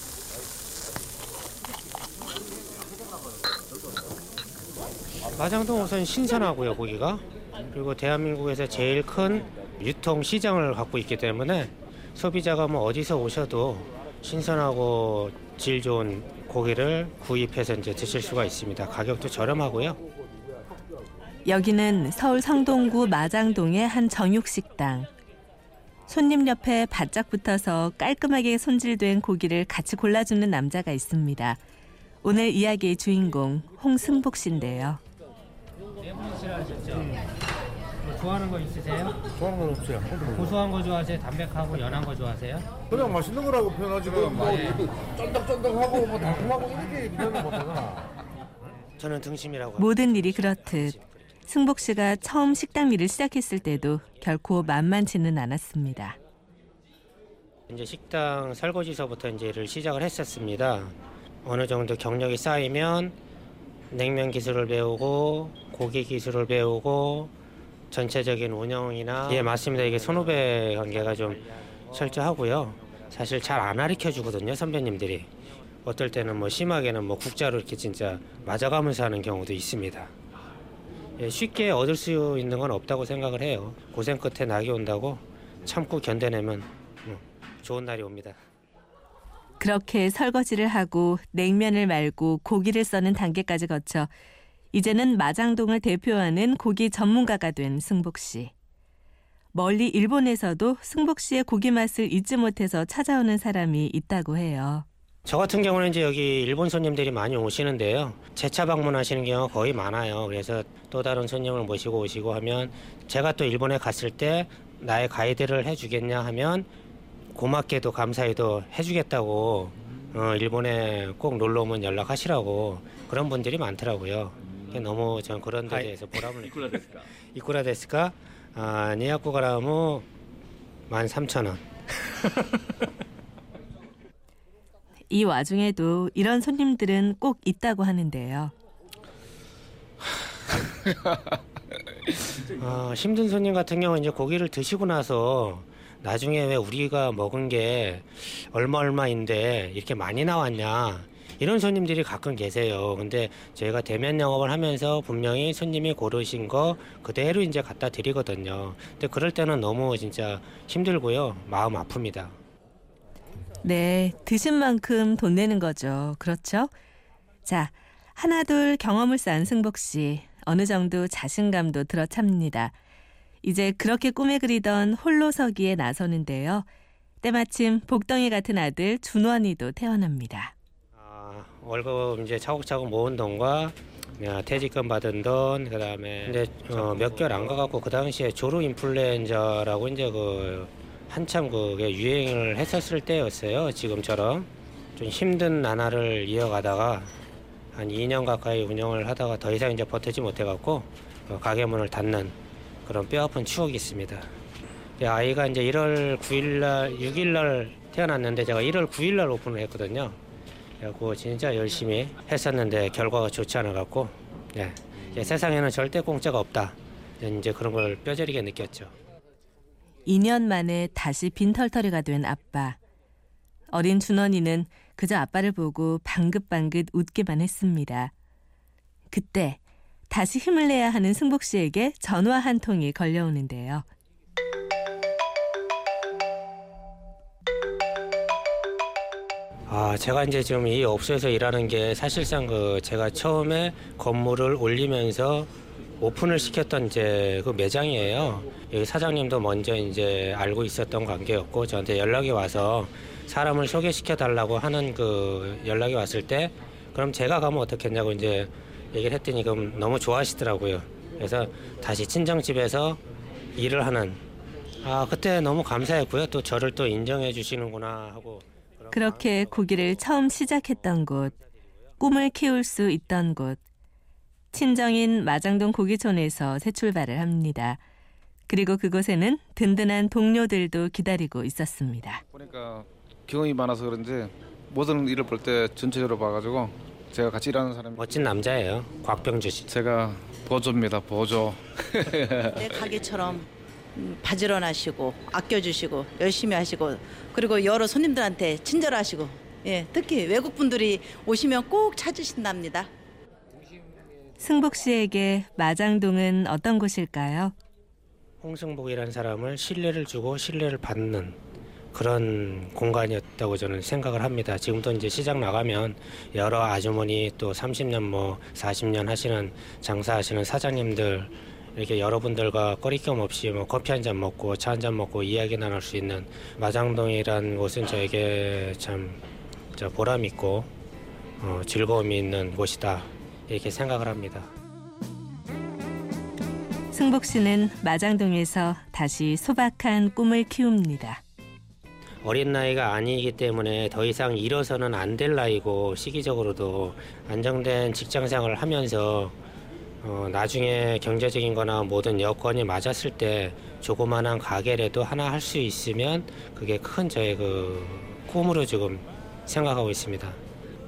마장동 우선 신선하고요 고기가 그리고 대한민국에서 제일 큰 유통 시장을 갖고 있기 때문에 소비자가 뭐 어디서 오셔도 신선하고 질 좋은 고기를 구입해서 이제 드실 수가 있습니다. 가격도 저렴하고요. 여기는 서울 성동구 마장동의 한 정육식당. 손님 옆에 바짝 붙어서 깔끔하게 손질된 고기를 같이 골라주는 남자가 있습니다. 오늘 이야기의 주인공 홍승복 씨인데요. 좋아하는 거 있으세요? 좋아하는 건 없어요. 고소한 거 좋아하세요? 담백하고 연한 거 좋아하세요? 그냥 맛있는 거라고 표현하지 뭐, 뭐 쫀득쫀득하고 뭐 달콤하고 이렇게 표현을 못하잖아. 저는 등심이라고 합니다. 모든 일이 그렇듯 승복 씨가 처음 식당 일을 시작했을 때도 결코 만만치는 않았습니다. 이제 식당 설거지서부터 이제 일을 시작을 했었습니다. 어느 정도 경력이 쌓이면 냉면 기술을 배우고 고기 기술을 배우고 전체적인 운영이나 예 맞습니다. 이게 선후배 관계가 좀 철저하고요. 사실 잘 안 가르쳐 주거든요 선배님들이. 어떨 때는 뭐 심하게는 뭐 국자로 이렇게 진짜 맞아가면서 하는 경우도 있습니다. 예, 쉽게 얻을 수 있는 건 없다고 생각을 해요. 고생 끝에 낙이 온다고 참고 견뎌내면 뭐 좋은 날이 옵니다. 그렇게 설거지를 하고 냉면을 말고 고기를 써는 단계까지 거쳐 이제는 마장동을 대표하는 고기 전문가가 된 승복 씨. 멀리 일본에서도 승복 씨의 고기 맛을 잊지 못해서 찾아오는 사람이 있다고 해요. 저 같은 경우는 이제 여기 일본 손님들이 많이 오시는데요. 재차 방문하시는 경우가 거의 많아요. 그래서 또 다른 손님을 모시고 오시고 하면 제가 또 일본에 갔을 때 나의 가이드를 해주겠냐 하면 고맙게도 감사히도 해주겠다고 어, 일본에 꼭 놀러 오면 연락하시라고 그런 분들이 많더라고요. 너무 전 그런 데 대해서 보람을 느끼고 이쿠라 데스까? 아, 니야쿠가라무 13,000원. 이 와중에도 이런 손님들은 꼭 있다고 하는데요. 어, 힘든 손님 같은 경우 이제 고기를 드시고 나서 나중에 왜 우리가 먹은 게 얼마 얼마인데 이렇게 많이 나왔냐 이런 손님들이 가끔 계세요. 근데 저희가 대면 영업을 하면서 분명히 손님이 고르신 거 그대로 이제 갖다 드리거든요. 근데 그럴 때는 너무 진짜 힘들고요. 마음 아픕니다. 네, 드신 만큼 돈 내는 거죠. 그렇죠? 자, 하나둘 경험을 쌓은 승복 씨. 어느 정도 자신감도 들어찹니다. 이제 그렇게 꿈에 그리던 홀로 서기에 나서는데요. 때마침 복덩이 같은 아들 준원이도 태어납니다. 아, 월급 이제 차곡차곡 모은 돈과 어, 퇴직금 받은 돈 그다음에 근데 어, 몇 개월 안 가갖고 그 당시에 조루 인플루엔자라고 이제 그 한참 그게 유행을 했었을 때였어요. 지금처럼 좀 힘든 나날을 이어가다가 한 2년 가까이 운영을 하다가 더 이상 이제 버티지 못해갖고 어, 가게 문을 닫는 그런 뼈아픈 추억이 있습니다. 아이가 이제 1월 9일날, 6일날 태어났는데 제가 1월 9일날 오픈을 했거든요. 그래갖고 진짜 열심히 했었는데 결과가 좋지 않아갖고 예. 세상에는 절대 공짜가 없다. 이제 그런 걸 뼈저리게 느꼈죠. 2년 만에 다시 빈털터리가 된 아빠. 어린 준원이는 그저 아빠를 보고 방긋방긋 웃기만 했습니다. 그때 다시 힘을 내야 하는 승복 씨에게 전화 한 통이 걸려오는데요. 아, 제가 이제 지금 이 업소에서 일하는 게 사실상 그 제가 처음에 건물을 올리면서 오픈을 시켰던 이제 그 매장이에요. 여기 사장님도 먼저 이제 알고 있었던 관계였고 저한테 연락이 와서 사람을 소개시켜 달라고 하는 그 연락이 왔을 때 그럼 제가 가면 어떻겠냐고 이제 얘기를 했더니 그럼 너무 좋아하시더라고요. 그래서 다시 친정집에서 일을 하는 아 그때 너무 감사했고요. 또 저를 또 인정해 주시는구나 하고 그렇게 고기를 처음 시작했던 곳, 꿈을 키울 수 있던 곳, 친정인 마장동 고기촌에서 새 출발을 합니다. 그리고 그곳에는 든든한 동료들도 기다리고 있었습니다. 보니까 경험이 많아서 그런지 모든 일을 볼 때 전체적으로 봐가지고 제가 같이 일하는 사람 멋진 남자예요. 곽병주 씨. 제가 보조입니다. 보조. 내 가게처럼 음, 바지런하시고 아껴주시고 열심히 하시고 그리고 여러 손님들한테 친절하시고 예 특히 외국 분들이 오시면 꼭 찾으신답니다. 승복 씨에게 마장동은 어떤 곳일까요? 홍승복이라는 사람을 신뢰를 주고 신뢰를 받는 그런 공간이었다고 저는 생각을 합니다. 지금도 이제 시장 나가면 여러 아주머니 또 30년 뭐 40년 하시는 장사하시는 사장님들 이렇게 여러분들과 꺼리낌 없이 뭐 커피 한 잔 먹고 차 한 잔 먹고 이야기 나눌 수 있는 마장동이라는 곳은 저에게 참저 보람 있고 어, 즐거움이 있는 곳이다 이렇게 생각을 합니다. 승복 씨는 마장동에서 다시 소박한 꿈을 키웁니다. 어린 나이가 아니기 때문에 더 이상 일어서는 안 될 나이고 시기적으로도 안정된 직장 생활을 하면서 어, 나중에 경제적인 거나 모든 여건이 맞았을 때 조그만한 가게라도 하나 할 수 있으면 그게 큰 저의 그 꿈으로 지금 생각하고 있습니다.